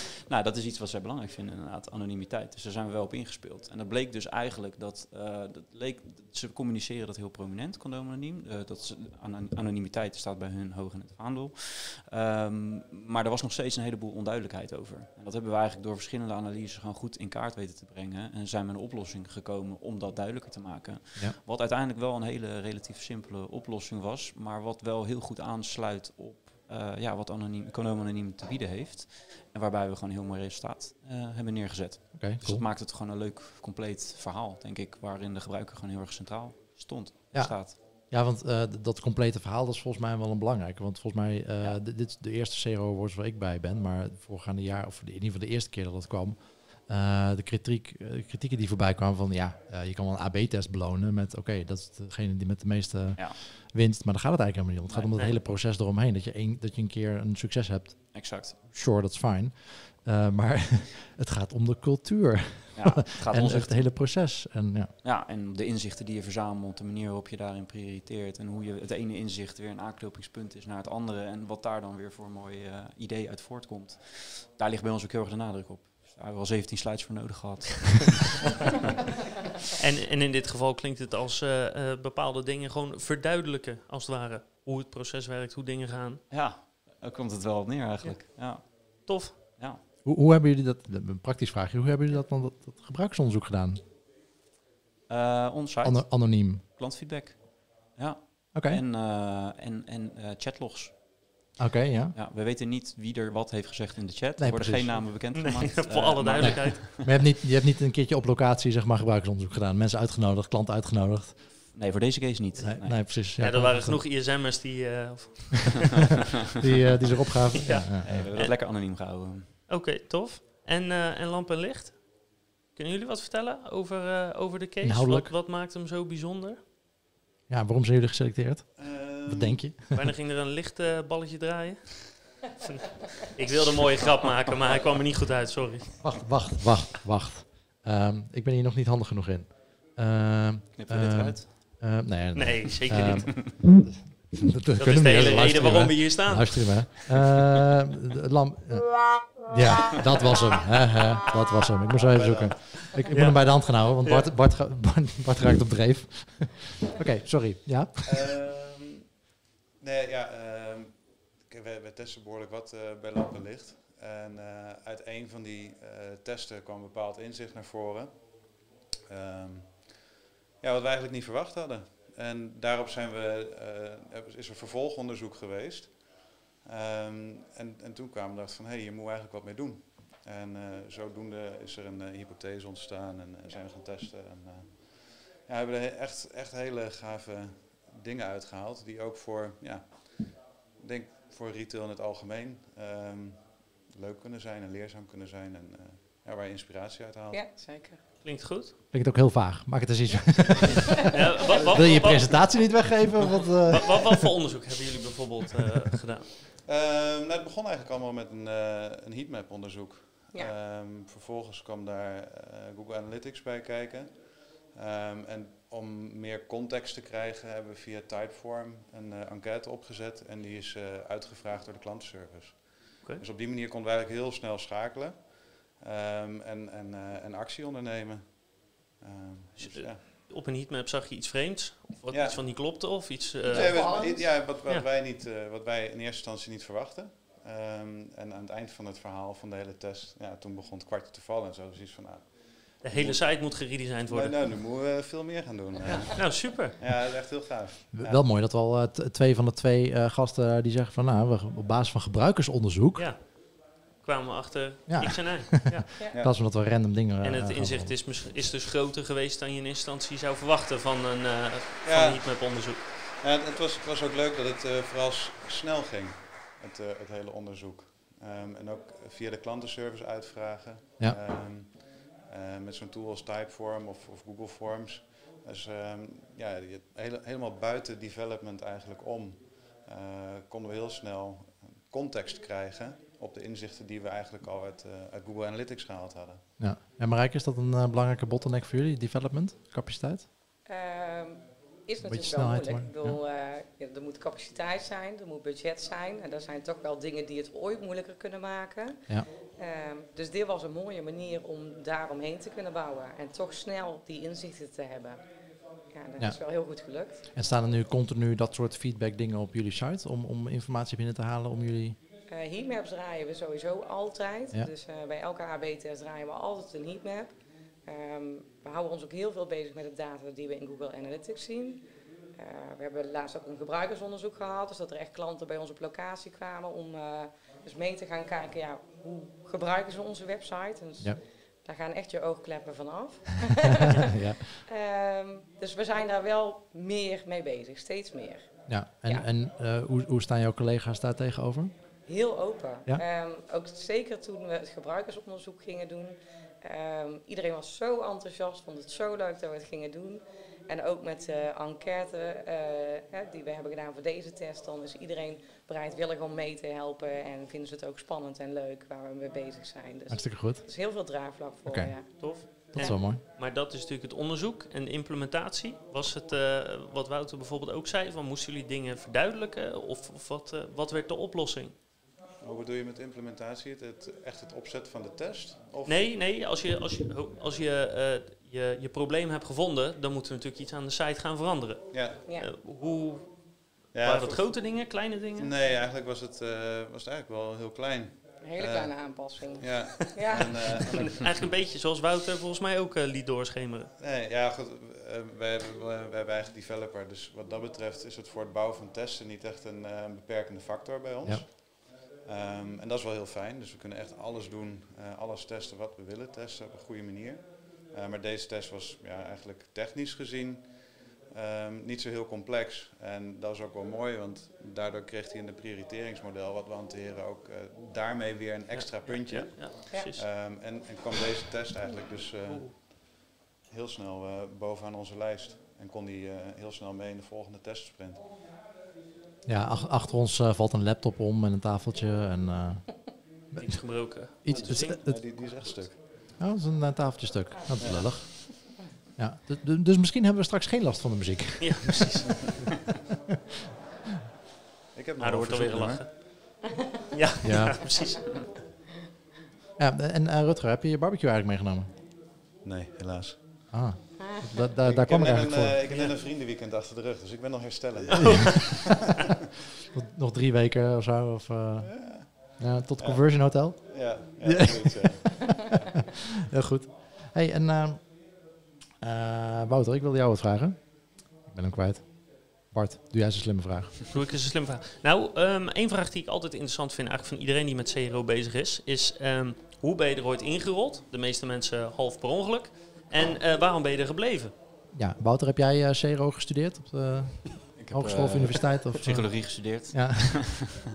nou, dat is iets wat zij belangrijk vinden, inderdaad, anonimiteit. Dus daar zijn we wel op ingespeeld. En dat bleek dus eigenlijk dat, eh, dat leek, ze communiceren dat heel prominent, condoom anoniem. Eh, dat ze, ano- anonimiteit staat bij hun hoog in het vaandel. Ehm, maar er was nog steeds een heleboel onduidelijkheid over. En dat hebben we eigenlijk door verschillende analyses gewoon goed in kaart weten te brengen. En zijn we een oplossing gekomen om dat duidelijker te maken. Ja. Wat uiteindelijk wel een hele relatief simpele oplossing was, maar wat wel heel goed aansluit op eh, ja, wat anoniem, Condoom Anoniem te bieden heeft. En waarbij we gewoon een heel mooi resultaat eh, hebben neergezet. Oké, Dus cool. dat maakt het gewoon een leuk, compleet verhaal, denk ik, waarin de gebruiker gewoon heel erg centraal stond. Ja. Staat. Ja, want eh, dat complete verhaal dat is volgens mij wel een belangrijke. Want volgens mij, Ja. dit is de eerste CRO Awards waar ik bij ben. Maar voorgaande jaar, of in ieder geval de eerste keer dat het kwam, eh, de kritiek, eh, kritieken die voorbij kwamen van ja, eh, je kan wel een AB-test belonen met oké, dat is degene die met de meeste Ja. winst. Maar daar gaat het eigenlijk helemaal niet om. Het gaat om Nee. het hele proces eromheen. Dat je, een, dat je een keer een succes hebt. Exact. Sure, dat is fijn. Maar het gaat om de cultuur Ja, het gaat en ons het echt hele proces. En ja, Ja, en de inzichten die je verzamelt, de manier waarop je daarin prioriteert en hoe je het ene inzicht weer een aanknopingspunt is naar het andere en wat daar dan weer voor een mooi idee uit voortkomt. Daar ligt bij ons ook heel erg de nadruk op. Daar hebben we al 17 slides voor nodig gehad. En, en in dit geval klinkt het als eh, eh, bepaalde dingen gewoon verduidelijken, als het ware. Hoe het proces werkt, hoe dingen gaan. ja, Daar komt het wel op neer eigenlijk. Ja. Tof. ja. Hoe, hoe hebben jullie dat, een praktisch vraagje, hoe hebben jullie dat dan dat, dat gebruiksonderzoek gedaan? Eh, onsite, Ano- anoniem. klantfeedback. Ja. Oké, En, eh, en, en eh, chatlogs. Oké, ja. Ja, we weten niet wie er wat heeft gezegd in de chat. Nee, er worden precies. geen namen bekend Nee, gemaakt. voor Eh, alle maar- duidelijkheid. Maar je hebt, niet, je hebt niet een keertje op locatie zeg maar gebruiksonderzoek gedaan. Mensen uitgenodigd, klanten uitgenodigd. Nee, voor deze case niet. Nee, Nee. nee, precies. Ja, er waren genoeg ISM'ers die... eh, Die, eh, die zich opgaven. Ja. Ja, we hebben dat lekker anoniem gehouden. Oké, tof. En, eh, en lamp en licht? Kunnen jullie wat vertellen over, eh, over de case? Wat, wat maakt hem zo bijzonder? Ja, waarom zijn jullie geselecteerd? Ehm, Wat denk je? Wanneer ging er een lichtballetje draaien? Ik wilde een mooie grap maken, maar hij kwam er niet goed uit, sorry. Wacht, wacht, wacht, wacht. Ehm, ik ben hier nog niet handig genoeg in. Ehm, Knippen we dit Ehm, eruit? eh, nee, nee. Nee, zeker Ehm, niet. dat, Dat is de hele reden waarom we hier staan. Luister je me. Eh, eh, ja, dat was hem. Dat was hem. Ik moest even zoeken. Ik, ik moet hem bij de hand gaan houden, want. Bart, Bart, Bart, Bart raakt op dreef. Oké, sorry. Ja? Nee, ja, ehm, we, we testen behoorlijk wat eh, bij lampenlicht. En eh, uit een van die eh, testen kwam bepaald inzicht naar voren. Ehm, ja, wat we eigenlijk niet verwacht hadden. En daarop zijn we, eh, is er vervolgonderzoek geweest. Ehm, en, en toen kwamen we dachten van, hé, hey, we eigenlijk wat mee doen. En zodoende is er een hypothese ontstaan en zijn we gaan testen. En, ja, we hebben he- echt, echt hele gave dingen uitgehaald. Die ook voor, ja, denk voor retail in het algemeen ehm, leuk kunnen zijn en leerzaam kunnen zijn. En eh, ja, waar je inspiratie uit haalt. Ja, zeker. Klinkt goed. Klinkt ook heel vaag. Maak het eens iets. Ja, wat, wat, Wil je je wat- presentatie niet weggeven? Wat, eh? wat, wat, wat voor onderzoek hebben jullie bijvoorbeeld eh, gedaan? Ehm, nou, het begon eigenlijk allemaal met een, eh een heatmap onderzoek. Ja. Ehm, vervolgens kwam daar Google Analytics bij kijken. Ehm, en om meer context te krijgen hebben we via Typeform een eh, enquête opgezet. En die is eh, uitgevraagd door de klantenservice. Oké. Dus op die manier konden we eigenlijk heel snel schakelen ehm, en, en, eh, en actie ondernemen. Ehm, dus, eh, ja. Op een heatmap zag je iets vreemds? Of wat Ja. iets van niet klopte? Of iets... eh, Nee, opvallend. ja, wat, wat, Ja. Wij niet, eh, wat wij in eerste instantie niet verwachten. Ehm, en aan het eind van het verhaal van de hele test, ja, toen begon het kwartje te vallen en zo. Dus iets van, nou, de hele site moet geredesigned nou, worden. nou, nu moeten we veel meer gaan doen. Ja, Nou, super. ja dat is echt heel gaaf. Ja. Wel mooi dat we al eh, twee van de twee eh, gasten die zeggen van nou, we, op basis van gebruikersonderzoek, Ja. Kwamen we achter Ja. X en Y. Ja. Ja. in plaats van dat we random dingen. En eh, het gaan inzicht is, is dus groter geweest dan je in instantie zou verwachten van een, eh van Ja. een heatmap onderzoek. Ja, het, het was, het was ook leuk dat het eh, vooral snel ging, het, eh, het hele onderzoek. Ehm, en ook via de klantenservice uitvragen. Ja. Ehm, eh, met zo'n tool als Typeform of, of Google Forms. Dus ehm, ja, hele, helemaal buiten development eigenlijk om eh, konden we heel snel context krijgen op de inzichten die we eigenlijk al uit, eh, uit Google Analytics gehaald hadden. Ja. En Marijke, is dat een eh, belangrijke bottleneck voor jullie, development, capaciteit? Ehm, is natuurlijk wel moeilijk. Ik bedoel, eh, ja, er moet capaciteit zijn, er moet budget zijn. En dat zijn toch wel dingen die het ooit moeilijker kunnen maken. Ja. Ehm, dus dit was een mooie manier om daaromheen te kunnen bouwen. En toch snel die inzichten te hebben. Ja, dat Ja. is wel heel goed gelukt. En staan er nu continu dat soort feedback dingen op jullie site om, om informatie binnen te halen om jullie... Eh heatmaps draaien we sowieso altijd. Ja. Dus eh, bij elke AB-test draaien we altijd een heatmap. Ehm, we houden ons ook heel veel bezig met de data die we in Google Analytics zien. Eh, we hebben laatst ook een gebruikersonderzoek gehad, dus dat er echt klanten bij ons op locatie kwamen om dus mee te gaan kijken, ja, hoe gebruiken ze onze website? Dus Ja. Daar gaan echt je oogkleppen van af. ja. Ehm, dus we zijn daar wel meer mee bezig, steeds meer. ja. En, Ja. en eh, hoe, hoe staan jouw collega's daar tegenover? Heel open. Ja? Ehm, ook zeker toen we het gebruikersonderzoek gingen doen. Ehm, iedereen was zo enthousiast, vond het zo leuk dat we het gingen doen. En ook met de enquête eh, die we hebben gedaan voor deze test, dan is iedereen bereidwillig om mee te helpen. En vinden ze het ook spannend en leuk waar we mee bezig zijn. Dus Hartstikke goed. er is heel veel draagvlak voor. Oké. Ja. Tof. Dat is wel mooi. Maar dat is natuurlijk het onderzoek en de implementatie. Was het, eh, wat Wouter bijvoorbeeld ook zei, van moesten jullie dingen verduidelijken? Of, of wat, eh, wat werd de oplossing? Hoe bedoel je met implementatie? Het, het, echt het opzetten van de test? Of? Nee, nee, als je, als je, als je, eh, je je probleem hebt gevonden, dan moeten we natuurlijk iets aan de site gaan veranderen. Ja, Ja. Hoe, Waren dat grote dingen, kleine dingen? Nee, eigenlijk was het, eh, was het eigenlijk wel heel klein. Een hele Eh, kleine aanpassing. Ja, Ja. en, eh, en- Eigenlijk een beetje zoals Wouter volgens mij ook eh, liet doorschemeren. nee, ja goed, eh, wij, hebben, wij hebben eigen developer, dus wat dat betreft is het voor het bouwen van testen niet echt een, eh, beperkende factor bij ons. Ja. Ehm, en dat is wel heel fijn, dus we kunnen echt alles doen, eh, alles testen wat we willen testen op een goede manier. Eh, maar deze test was ja, eigenlijk technisch gezien ehm, niet zo heel complex. En dat is ook wel mooi, want daardoor kreeg hij in het prioriteringsmodel wat we hanteren ook eh, daarmee weer een extra puntje. Ja, ja, precies. Ehm, en, en kwam deze test eigenlijk dus eh, heel snel eh, bovenaan onze lijst. En kon die eh, heel snel mee in de volgende testsprint. Ja, ach- achter ons valt een laptop om en een tafeltje. En, eh, Iets gebroken. iets, Ja, die, die is echt stuk. oh, dat is een tafeltje stuk. Dat is lullig. Ja, dus misschien hebben we straks geen last van de muziek. Ja, precies. Ik heb Maar er nog wordt wel alweer gelachen. Ja, Ja. ja. precies. Ja, en eh, Rutger, heb je je barbecue eigenlijk meegenomen? Nee, helaas. Ah, da- da- daar kwam ik eigenlijk net voor. een, eh, ik heb net een vriendenweekend achter de rug, dus ik ben nog herstellen. Nog, nog drie weken of zo? Of, eh, ja, tot Conversion Hotel? Ja, ja, ja. Heel goed. Hey, en eh, eh, Wouter, ik wilde jou wat vragen. Ik ben hem kwijt. Bart, doe jij eens een slimme vraag. Doe ik eens een slimme vraag. Nou, ehm één vraag die ik altijd interessant vind, eigenlijk van iedereen die met CRO bezig is, is ehm, hoe ben je er ooit ingerold? De meeste mensen half per ongeluk. En eh, waarom ben je er gebleven? Ja, Wouter, heb jij eh CRO gestudeerd op de Ik heb hogeschool of eh, universiteit? Of, eh, psychologie gestudeerd. Ja,